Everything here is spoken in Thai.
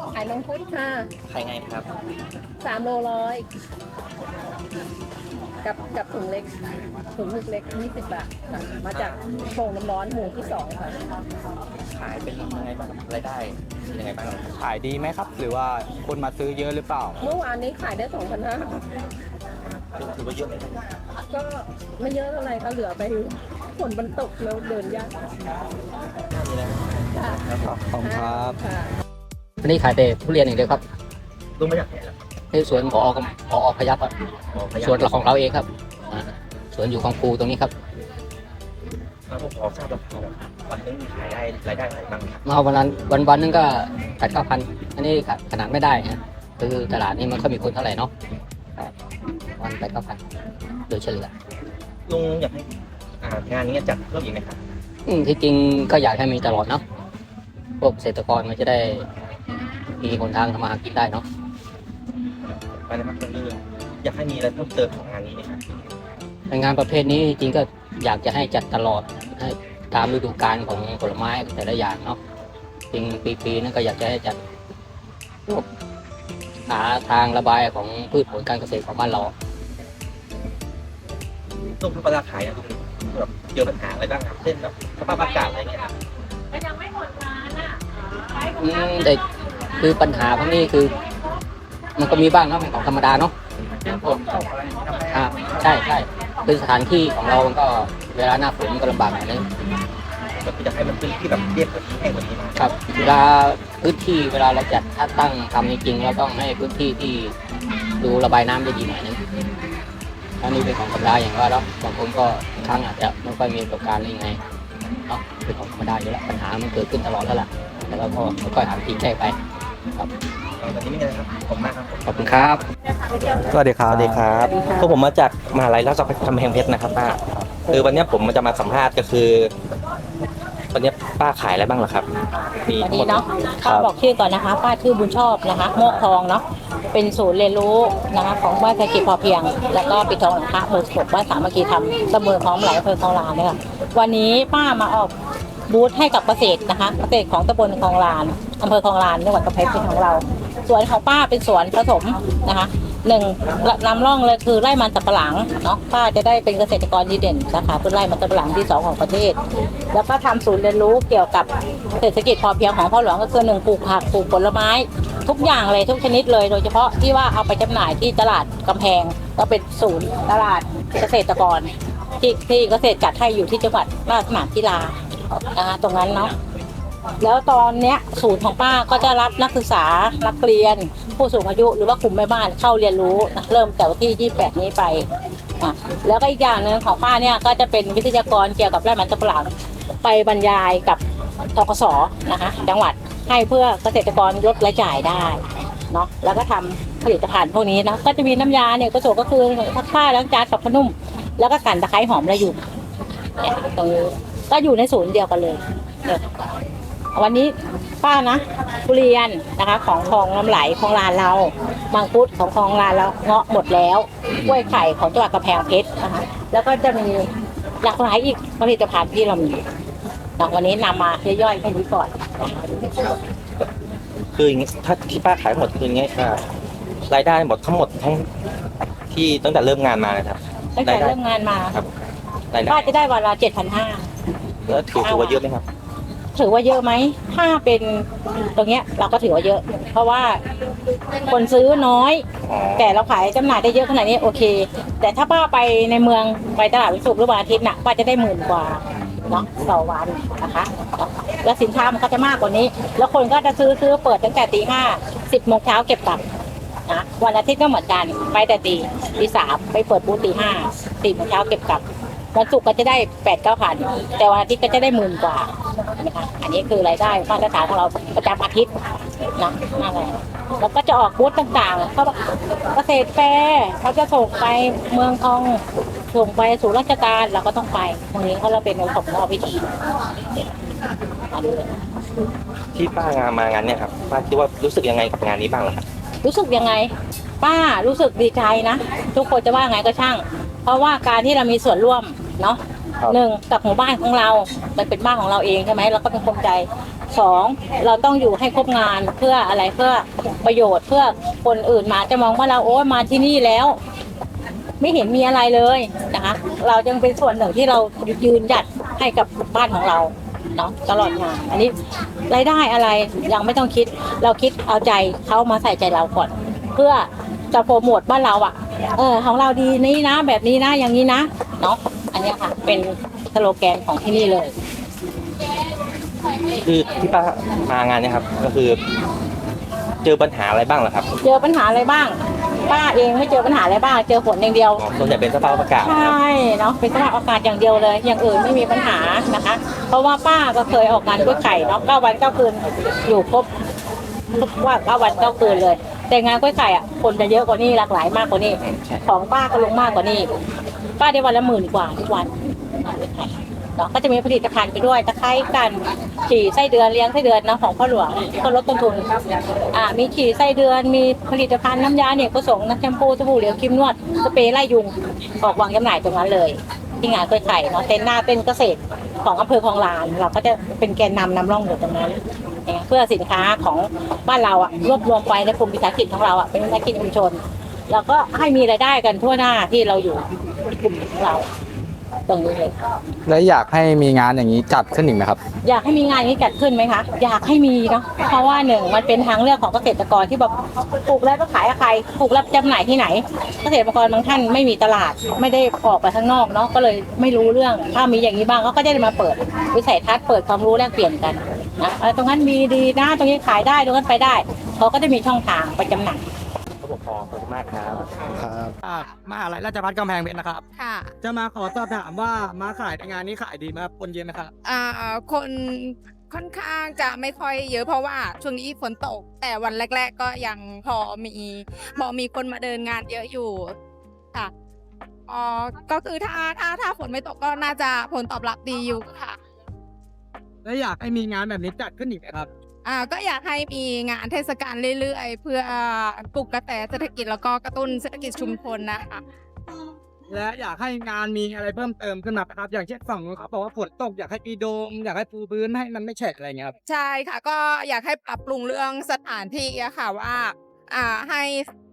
ขายมังคุดค่ะขายไงครับสามโลร้อยกับกับถุงเล็กถุงเล็กยี่สิบบาทค่ะมาจากโป่งน้ำร้อนหมู่ที่สองค่ะขายเป็นยังไงบ้างครับรายได้ยังไงบ้างครับขายดีไหมครับ หรือว่าคนมาซื้อเยอะหรือเปล่า เมื่อวานนี้ขายได้สองพันห้าถือว่าเยอะไหมครับก็ไม่เยอะเท่าไหร่ก็เหลือไป ฝนมันตกแล้วเดินยากนี่นะค่ะขอบคุณครับค่ะวันนี้ขายแต่ทุเรียนอย่างเดียวครับลุงมาจากไหนล่ะในสวนพอกับพอพยับอะอ๋อพยาสวนของเราเองครับอ่าสวนอยู่ของครูตรงนี้ครับแล้วผมขอทราบราคาแบบวันหนึงขายได้รายได้เท่าไหร่บ้างครับมาวันนั้นวันวันๆนึงก็แปดเก้าพันอันนี้ขนาดไม่ได้นะคือตลาดนี้มันก็มีคนเท่าไหร่เนาะครับวันแปดเก้าพันโดยเฉลี่ยลุงอยากให้อ่า งานนี้จัดเพิ่มอีกไหมครับอืมที่จริงก็อยากให้มีตลอดเนาะพวกเกษตรกรมันจะได้มีหนทางทำมาหากินได้เนาะไปนะครับตรงนี้อยากให้มีอะไรเพิ่มเติมของงานนี้ไหมครับในงานประเภทนี้จริงๆก็อยากจะให้จัดตลอดให้ตามฤดูกาลของผลไม้แต่ละอย่างเนาะจริงปีๆนั้นก็อยากจะให้จัดพวกหาทางระบายของพืชผลการเกษตรของบ้านเราลุงเวลาขายอะลุงแบบ เจอปัญหาอะไรบ้างครับเช่นแบบสภาพอากาศอะไรเงี้ยครับอืมแต่คือปัญหาพวกนี้คือ มันก็มีบ้างเนาะเป็นของธรรมดาเนาะอ่าใช่ใช่คือสถานที่ของเรามันก็เวลาหน้าฝนมันก็ลำบากหน่อยนึงแบบอยากให้มันเป็นที่แบบเรียบกว่านี้แห้งกว่านี้มาครับ เวลาพื้นที่เวลาเราจัดถ้าตั้งทำจริงๆเราต้องให้พื้นที่ที่ดูระบายน้ำได้ดีหน่อยนึง อันนี้เป็นของธรรมดาอย่างว่าแล้วบางคนก็ครั้งอาจจะไม่ค่อยมีประสบการณ์หรือยังไงเนาะเป็นของธรรมดาอยู่แล้วปัญหามันเกิดขึ้นตลอดแล้วล่ะแต่เราก็ค่อยๆหาวิธีแก้ไปตอนนี้ไม่มีอะไรครับขอบคุณมากครับขอบคุณครับสวัสดีครับสวัสดีครับพวกผมมาจากมหาลัยราชภัฏกำแพงเพชรนะครับป้าคือวันเนี้ยผมจะมาสัมภาษณ์ก็คือ วันเนี้ยป้าขายอะไรบ้างเหรอครับมีสวัสทั้งดีหมดเนาะครัป้าบบอกชื่อก่อนนะคะ ป้าชื่อบุญชอบนะคะโมกทองเนาะ เป็นศูนย์เรียนรู้นะคะของบ้านเศรษฐกิจพอเพียง แล้วก็ปิดทองหลังพระหมู่สิบบ้านสามัคคีธรรมตำบลของไหลอำเภอคลองลานเนี่ยค่ะวันนี้ป้ามาออกบูธให้กับเกษตรนะคะ เกษตรของตำบลคลองลานอำเภอคลองลานจังหวัดกำแพงเพชรของเรา สวนของป้าเป็นสวนผสมนะคะ หนึ่งนำร่องเลยคือไร่มันสับปะหลังเนาะป้าจะได้เป็นเกษตรกรดีเด่นสาขาพืชไร่มันสับปะหลังที่สองของประเทศ แล้วก็ทำศูนย์เรียนรู้เกี่ยวกับเศรษฐกิจพอเพียงของพ่อหลวงก็คือหนึ่งปลูกผักปลูกผลไม้ ทุกอย่างเลยทุกชนิดเลย โดยเฉพาะที่ว่าเอาไปจำหน่ายที่ตลาดกำแพงก็เป็นศูนย์ตลาดเกษตรกร ที่ที่เกษตรจัดให้อยู่ที่จังหวัดราชสนามกีฬาตรงนั้นเนาะ แล้วตอนเนี้ยศูนย์ของป้าก็จะรับนักศึกษานักเรียน ผู้สูงอายุหรือว่ากลุ่มแม่บ้านเข้าเรียนรู้นะเริ่มแต่วันที่ 28 นี้ไปอะแล้วก็อีกอย่างหนึ่งของป้าเนี่ยก็จะเป็นวิทยากรเกี่ยวกับไร่มันสำปะหลังไปบรรยายกับทกศนะคะจังหวัดให้เพื่อเกษตรกรลดรายจ่ายได้เนาะแล้วก็ทำผลิตภัณฑ์พวกนี้นะก็จะมีน้ำยาเนี่ยกระโก็คือซักผ้าล้างจานปรับผ้านุ่ม แล้วก็กันตะไคร้หอมระยุงเนี่ยตรงนี้ก็อยู่ในศูนย์เดียวกันเลยเนี่ย วันนี้ป้านะทุเรียนนะคะของคลองลำไหลของลานเรามังคุดของคลองลานเราเงาะหมดแล้วกล้วยไข่ของจังหวัดกำแพงเพชรนะคะ แล้วก็จะมีหลากหลายอีกผลิตภัณฑ์ที่เรามีนะวันนี้นำมาย่อยๆแค่นี้ก่อน คืออย่างงี้ถ้าที่ป้าขายหมดคืออย่างงี้ค่ะรายได้หมดทั้งหมดทั้งที่ตั้งแต่เริ่มงานมานะครับตั้งแต่รายได้เริ่มงานมา รายได้ป้าจะได้วันละเจ็ดพันห้าแล้วถือถือว่าเยอะไหมครับ ถือว่าเยอะไหม ถ้าเป็นตรงเนี้ยเราก็ถือว่าเยอะ เพราะว่าคนซื้อน้อยอ๋อแต่เราขายจำหน่ายได้เยอะขนาดนี้โอเค แต่ถ้าป้าไปในเมืองไปตลาดวิสุทธิ์หรือวันอาทิตย์น่ะป้าจะได้หมื่นกว่าเนาะต่อวันนะคะ แล้วสินค้ามันก็จะมากกว่านี้ แล้วคนก็จะซื้อซื้อเปิดตั้งแต่ตีห้าสิบโมงเช้าเก็บกลับนะวันอาทิตย์ก็เหมือนกันไปแต่ตีตีสามไปเปิดบูธตีห้าสี่โมงเช้าเก็บกลับ วันศุกร์ก็จะได้แปดเก้าพันแต่วันอาทิตย์ก็จะได้หมื่นกว่านะคะอันนี้คือรายได้มาตรฐานของเราประจำอาทิตย์นะนั่นแหละแล้วก็จะออกบูธต่างๆเขาบอกเกษตรแฟร์เขาจะส่งไปเมืองทองส่งไปสู่ราชการเราก็ต้องไปตรงนี้เขาเราเป็นในของนอกพิธีอันนี้ที่ป้างานมางานเนี่ยครับป้าคิดว่ารู้สึกยังไงกับงานนี้บ้างล่ะครับรู้สึกยังไง ป้ารู้สึกดีใจนะ ทุกคนจะว่าไงก็ช่าง เพราะว่าการที่เรามีส่วนร่วม เนาะครับหนึ่งกับหมู่บ้านของเรามันเป็นบ้านของเราเองใช่ไหมเราก็เป็นภูมิใจสองเราต้องอยู่ให้ครบงานเพื่ออะไรเพื่อประโยชน์เพื่อคนอื่นมาจะมองว่าเราโอ้ยมาที่นี่แล้ว ไม่เห็นมีอะไรเลยนะคะเรายังเป็นส่วนหนึ่งที่เรายืนหยัดให้กับบ้านของเราเนาะตลอดงานอันนี้รายได้อะไรยังไม่ต้องคิด เราคิดเอาใจเขามาใส่ใจเราก่อน เพื่อจะโปรโมทบ้านเราอะ เออของเราดีนี้นะ แบบนี้นะอย่างนี้นะเนาะ อันเนี้ยค่ะ เป็นสโลแกนของที่นี่เลย คือที่ป้ามางานเนี่ยครับ ก็คือ เจอปัญหาอะไรบ้างเหรอครับเจอปัญหาอะไรบ้าง ป้าเองไม่เจอปัญหาอะไรบ้าง เจอฝนอย่างเดียว อ๋อส่วนใหญ่เป็นสภาพอากาศใชนะครับ่เนาะเป็นสภาพอากาศอย่างเดียวเลย อย่างอื่นไม่มีปัญหานะคะ เพราะว่าป้าก็เคยออกงานกล้วยไข่เนาะเก้าวันเก้าคืนอยู่ครบทุกว่าเก้าวันเก้าคืนเลย แต่งานกล้วยไข่อะคนจะเยอะกว่านี้หลากหลายมากกว่านี้ใช่ ของป้าก็ลงมากกว่านี้ ป้าได้วันละหมื่นกว่าทุกวันงานกล้วยไข่เนาะก็จะมีผลิตภัณฑ์ไปด้วยตะไคร้กันฉี่ไส้เดือนเลี้ยงไส้เดือนนะของพ่อหลวงก็ลดต้นทุนอ่ามีฉี่ไส้เดือนมีผลิตภัณฑ์น้ำยาเนี่ยก็ส่งน้ำแชมพูสบู่เหลวครีมนวดสเปรย์ไล่ยุงออกวางจำหน่ายตรงนั้นเลย ที่งานกล้วยไข่เนาะเต็นหน้าเต้นเกษตรของอำเภอคลองลานเราก็จะเป็นแกนนำนำร่องอยู่ตรงนั้นเนี่ยเพื่อสินค้าของบ้านเราอะรวบรวมไปในกลุ่มวิสาหกิจของเราอะเป็นวิสาหกิจชุมชน แล้วก็ให้มีรายได้กันทั่วหน้าที่เราอยู่ กลุ่มของเรา ตรงนี้เลยแล้วอยากให้มีงานอย่างนี้จัดขึ้นอีกไหมครับ อยากให้มีงานอย่างนี้จัดขึ้นไหมคะ อยากให้มีเนาะเพราะว่าหนึ่งมันเป็นทางเลือกของเกษตรกรที่แบบปลูกแล้วก็ขายกับใครปลูกแล้วจำหน่ายที่ไหน เกษตรกรบางท่านไม่มีตลาดไม่ได้ออกไปข้างนอกเนาะก็เลยไม่รู้เรื่อง ถ้ามีอย่างนี้บ้างเขาก็จะได้มาเปิด วิสัยทัศน์เปิดความรู้แลกเปลี่ยนกันนะเออตรงนั้นมีดีนะตรงนี้ขายได้ตรงนั้นไปได้เขาก็จะมีช่องทางไปจำหน่ายครับผมพอ ขอบคุณมากครับ ครับมหาลัยราชภัฏกำแพงเพชรนะครับ ค่ะจะมาขอสอบถามว่ามาขายในงานนี้ขายดีไหมครับคนเยอะไหมครับ อ่าคนค่อนข้างจะไม่ค่อยเยอะเพราะว่าช่วงนี้ฝนตก แต่วันแรก ๆ ก็ยังพอมีพอมีคนมาเดินงานเยอะอยู่ค่ะอ๋อก็คือถ้าถ้าถ้าฝนไม่ตกก็น่าจะผลตอบรับดีอยู่ค่ะ แล้วอยากให้มีงานแบบนี้จัดขึ้นอีกไหมครับ อ่าก็อยากให้มีงานเทศกาลเรื่อยๆ เพื่อปลุกกระแสเศรษฐกิจแล้วก็กระตุ้นเศรษฐกิจชุมชนนะคะและอยากให้งานมีอะไรเพิ่มเติมขึ้นมาไหมครับ อย่างเช่นฝั่งนู้นเขาบอกว่าฝนตกอยากให้มีโดม อยากให้ปูพื้นให้มันไม่แฉะอะไรอย่างเงี้ยครับใช่ค่ะก็อยากให้ปรับปรุงเรื่องสถานที่อะค่ะว่าอ่าให้